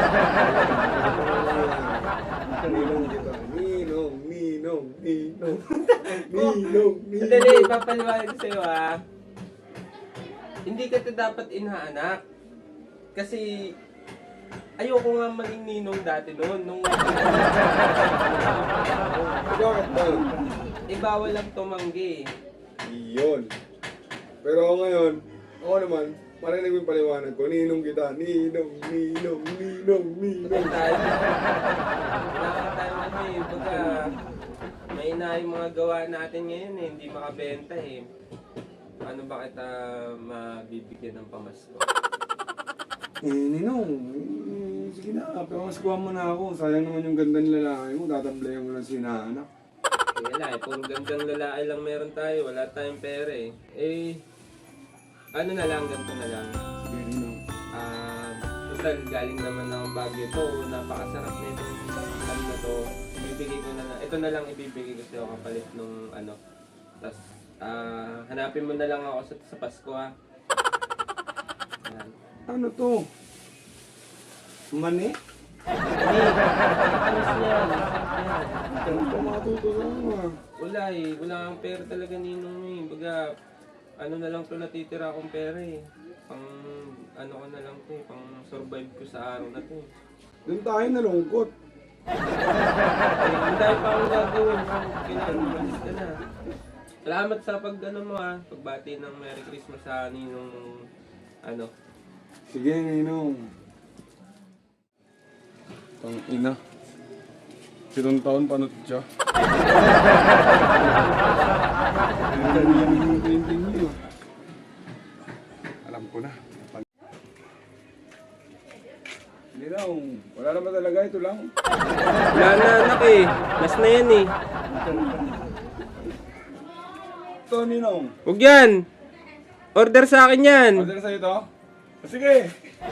Ninong kita. Ninong, ninong, ninong. Ninong, Madali, ninong. ipapaliwanag sa'yo ah. Hindi ka dapat inaanak. Kasi ayoko nga maging ninong dati noon. Nung ba? eh, bawal lang tumanggi. Iyon. Pero ako ngayon, ako naman, marinig mo yung paliwanag ko. Ninong kita. Ninong, ninong, ninong, ninong. Tayo. Ano eh. Baga, may na yung mga gawa natin ngayon eh. Hindi makabenta eh. Paano ba kita mabibigyan ng pamasko? Eh, Ninong, eh, sige na, pamaskuhan mo na ako. Sayang naman yung ganda ng lalaki mo. Tatablayan mo lang si inaanak. Eh, wala eh. Puro gandang lalaki lang meron tayo. Wala tayong pera eh. Eh, ano na lang, ganito na lang. Sige, Ninong. Ah, total, galing naman ng bagyo to. Napakasarap na itong ano na to. Ibibigay ko na lang. Ito na lang ibibigay ko sa'yo kapalit nung ano. Tapos, ah, hanapin mo na lang ako sa, sa Pasko ha. Ano to? Mani? Niyan. Yan. Ano pa matuto sa mga? Wala eh. Wala kang pera talaga ninong mo eh. Baga, ano na lang to natitira akong pera eh. Pang, ano ko na lang to eh. Pang survive ko sa araw na to eh. Doon tayo nalungkot. Eh, Hindi tayo pa akong gagawin. Kailangan umalis ka na. Salamat sa pag ano mo ha. Pagbati ng Merry Christmas sa ninong ano. Sige, Ninong. Tang ina. Pitong taon pa na siya. Alam ko na. Hindi na, wala naman talaga ito lang. Wala na anak eh. Last na yan eh to, Ninong. Huwag yan. Order sa akin yan. Order sa'yo to? Sige.